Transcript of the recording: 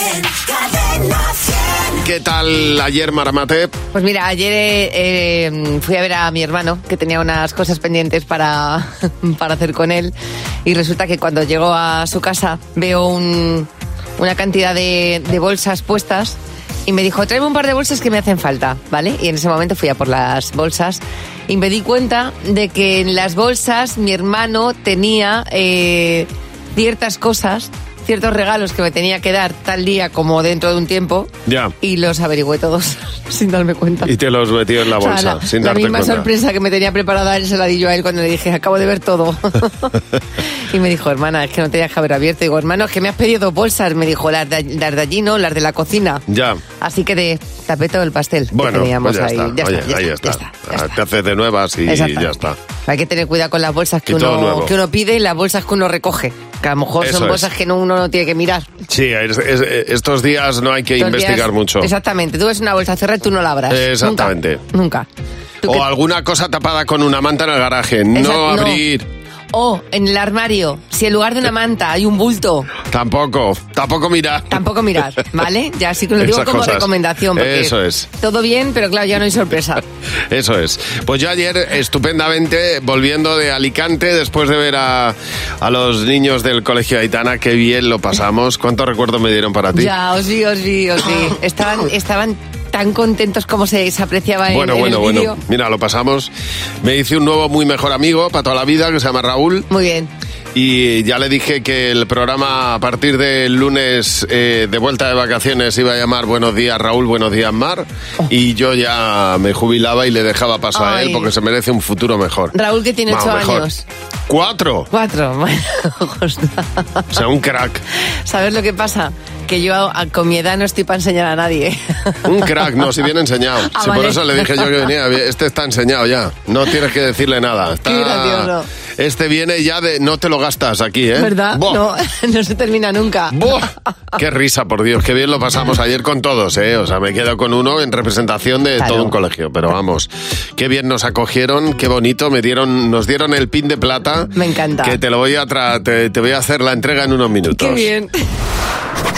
Cadena 100. ¿Qué tal ayer, Maramate? Pues mira, ayer eh, eh, fui a ver a mi hermano que tenía unas cosas pendientes para, para hacer con él y resulta que cuando llego a su casa veo un- una cantidad de, de bolsas puestas y me dijo, tráeme un par de bolsas que me hacen falta, ¿vale? Y en ese momento fui a por las bolsas y me di cuenta de que en las bolsas mi hermano tenía eh, ciertas cosas ciertos regalos que me tenía que dar tal día como dentro de un tiempo Ya. y los averigüé todos sin darme cuenta. Ah. Y te los metió en la O sea, bolsa, la, sin la darte misma cuenta. sorpresa que me tenía preparada él se la di yo a él cuando le dije, acabo de ver todo. y me dijo, hermana, es que no tenías que haber abierto. Digo, hermano, es que me has pedido dos bolsas. Me dijo, las de, las de allí no, las de la cocina. Ya. Así que te tapé todo el pastel que Bueno, teníamos pues ya ahí. está. Ya Oye, está, ya ahí está, está. ya está, ya Ah, está. Te haces de nuevas y Exacto. ya está. Hay que tener cuidado con las bolsas que Y todo uno, nuevo. que uno pide y las bolsas que uno recoge. Que a lo mejor Eso son es. bolsas que no- uno no tiene que mirar. Sí, es- es- estos días no hay que Todo el día investigar es- mucho. Exactamente. Tú ves una bolsa cerrada y tú no la abras. Exactamente. Nunca. Nunca. Tú O que- alguna cosa tapada con una manta en el garaje. No Exacto, abrir. O en el armario, si en lugar de una manta hay un bulto, Tampoco. Tampoco mirar. tampoco mirar, ¿vale? Ya así que lo digo Esas como cosas. recomendación. porque Eso es. Todo bien, pero claro, ya no hay sorpresa. Eso es. Pues yo ayer, estupendamente, volviendo de Alicante, después de ver a, a los niños del colegio Aitana, qué bien lo pasamos. ¿Cuántos recuerdos me dieron para ti? Ya, os vi, os vi, os vi. Estaban, estaban tan contentos como se, se apreciaba en, Bueno, en bueno, el vídeo. bueno. Mira, lo pasamos. Me hice un nuevo muy mejor amigo para toda la vida que se llama Raúl. Muy bien. Y ya le dije que el programa a partir del lunes eh, de vuelta de vacaciones iba a llamar Buenos días Raúl, Buenos días Mar. Y yo ya me jubilaba y le dejaba paso a Oh. Ay. él porque se merece un futuro mejor. Raúl, que tiene Vamos, ocho mejor. años. Cuatro. Cuatro. Bueno, justo. O sea, un crack. ¿Sabes lo que pasa? Que yo a- con mi edad no estoy para enseñar a nadie. Un crack, no, si bien enseñado. Ah, si vale. por eso le dije yo que venía, este está enseñado ya. No tienes que decirle nada. Está- Qué gracioso. Este viene ya de. No te lo gastas aquí, ¿eh? ¿Verdad? Buah. No, no se termina nunca. ¡Buah! ¡Qué risa, por Dios! ¡Qué bien lo pasamos ayer con todos, eh! O sea, me quedo con uno en representación de Claro. todo un colegio, pero vamos. Qué bien nos acogieron, qué bonito, me dieron, nos dieron el pin de plata. Me encanta. Que te lo voy a tra- te, te voy a hacer la entrega en unos minutos. Qué bien.